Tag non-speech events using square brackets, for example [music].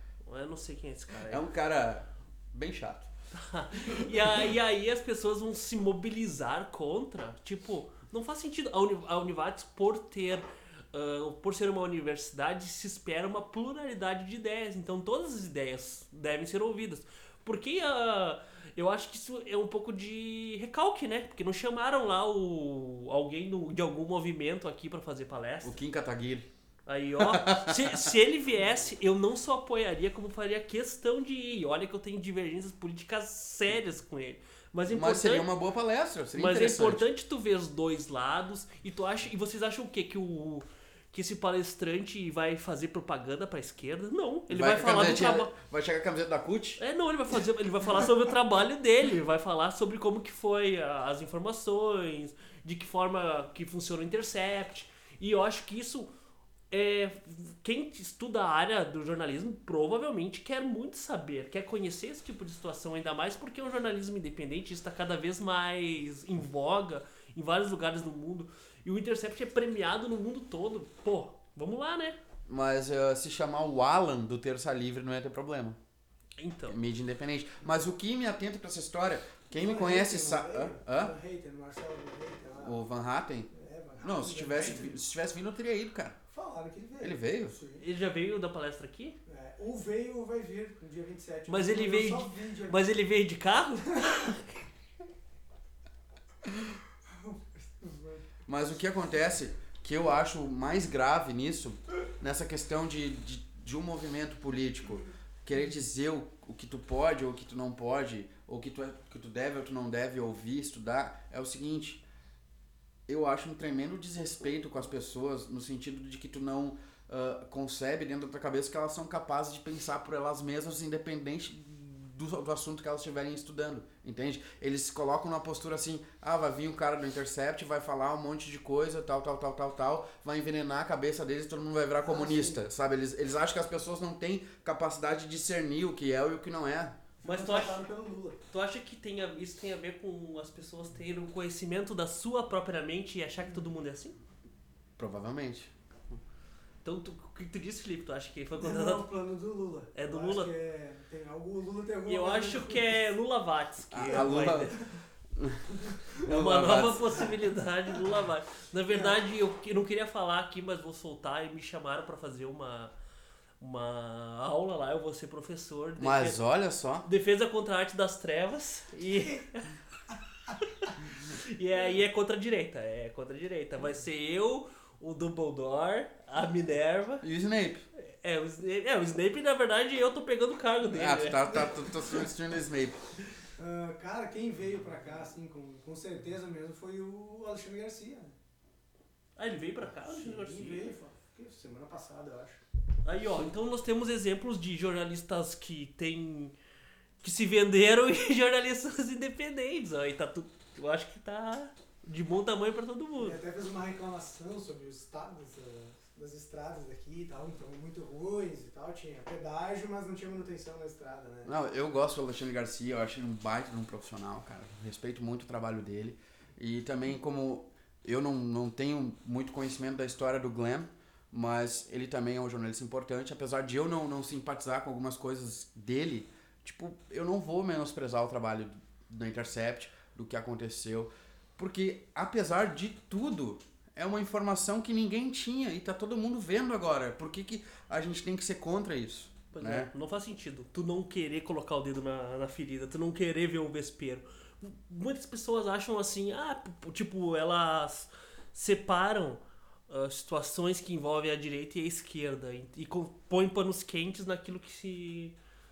Eu não sei quem é esse cara. É um cara bem chato. [laughs] E aí, e aí as pessoas vão se mobilizar contra. Tipo, não faz sentido. A, a Univates, por ter. ah, por ser uma universidade, se espera uma pluralidade de ideias. Então todas as ideias devem ser ouvidas. Porque ah, eu acho que isso é um pouco de recalque, né? Porque não chamaram lá o alguém do- de algum movimento aqui pra fazer palestra. O Kim Kataguiri. Aí, ó, se, se ele viesse, eu não só apoiaria, como faria questão de ir. E Olha que eu tenho divergências políticas sérias com ele. Mas é Mas seria uma boa palestra, seria mas é importante tu ver os dois lados e tu acha e vocês acham o quê? Que o que esse palestrante vai fazer propaganda pra esquerda? Não, ele vai, a falar do trabalho. Vai chegar a camiseta da CUT? É, não, ele vai fazer, ele vai falar sobre o trabalho dele, ele vai falar sobre como que foi as informações, de que forma que funciona o Intercept. E eu acho que isso é quem estuda a área do jornalismo provavelmente quer muito saber, quer conhecer esse tipo de situação ainda mais porque o jornalismo independente está cada vez mais em voga em vários lugares do mundo e o Intercept é premiado no mundo todo. Pô, vamos lá, né? Mas eh, se chamar o Alan do Terça Livre não ia ter problema. Então, Mídia independente. Mas o que me atenta pra essa história, quem me conhece sabe. não? Van Hatten, Van Hatten. O Van Hatten? É, Van Não, Hatten, se Van tivesse, se tivesse vindo, eu teria ido, cara. Falaram que ele veio. Ele veio? Sim. ele já veio da palestra aqui? É, o veio ou vai vir no dia 27. Mas ele veio de- Mas ele veio de carro? [laughs] Mas o que acontece, que eu acho mais grave nisso, nessa questão de, de, de um movimento político, querer dizer o, o que tu pode ou o que tu não pode, ou o que tu, é- que tu deve ou tu não deve ouvir, estudar, é o seguinte. Eu acho um tremendo desrespeito com as pessoas, no sentido de que tu não ah, concebe dentro da tua cabeça que elas são capazes de pensar por elas mesmas, independente do, do assunto que elas estiverem estudando, entende? Eles se colocam numa postura assim, ah, vai vir o cara do Intercept, vai falar um monte de coisa, tal, tal, tal, tal, tal, vai envenenar a cabeça deles e todo mundo vai virar comunista, sabe? Eles, eles acham que as pessoas não têm capacidade de discernir o que é e o que não é. Mas tu acha, pelo Lula. tu acha que tem a- isso tem a ver com as pessoas terem o conhecimento da sua própria mente e achar que todo mundo é assim? Provavelmente. Então, tu, o que tu disse, Felipe? Tu acha que foi Não, contratado? o plano do Lula. É do Eu Lula? Acho que é, tem algo, o Lula tem alguma E eu acho que é Lula Vates. Que A- [laughs] é a uma Lula-. É uma nova possibilidade do Lula Vates. Na verdade, eu que- não queria falar aqui, mas vou soltar e me chamaram pra fazer uma, uma aula lá. Eu vou ser professor de Mas defesa, olha só, defesa contra a arte das trevas e. [laughs] e aí é contra a direita. É contra a direita. Vai ser eu, o Dumbledore, a Minerva. e o Snape? É, o Snape, é, o Snape, na verdade, eu tô pegando o cargo dele. Ah, tu né? tá, tá, tá substituindo o Snape. Ah, cara, quem veio pra cá, assim, com, com certeza mesmo, foi o Alexandre Garcia. Ah, ele veio pra cá? Alexandre Garcia? veio, foi semana passada, eu acho. Aí, ó, então nós temos exemplos de jornalistas que tem que se venderam [laughs] e jornalistas independentes. E tá tudo, eu acho que tá de bom tamanho pra todo Ele mundo. até fez uma reclamação sobre o estado das, das estradas daqui e tal, então muito ruins e tal. Tinha pedágio, mas não tinha manutenção na estrada, né? Não, eu gosto do Alexandre Garcia, eu acho ele um baita de um profissional, cara. Respeito muito o trabalho dele. E também como eu não, não tenho muito conhecimento da história do Glenn, mas ele também é um jornalista importante, apesar de eu não, não simpatizar com algumas coisas dele, tipo, eu não vou menosprezar o trabalho da Intercept, do que aconteceu, porque apesar de tudo, é uma informação que ninguém tinha e tá todo mundo vendo agora. Por que, que a gente tem que ser contra isso? Pois né? é, não faz sentido. Tu não querer colocar o dedo na, na ferida, tu não querer ver o vespeiro. Muitas pessoas acham assim, ah, tipo, elas separam uh, situações que envolvem a direita e a esquerda e, e põe panos quentes naquilo que se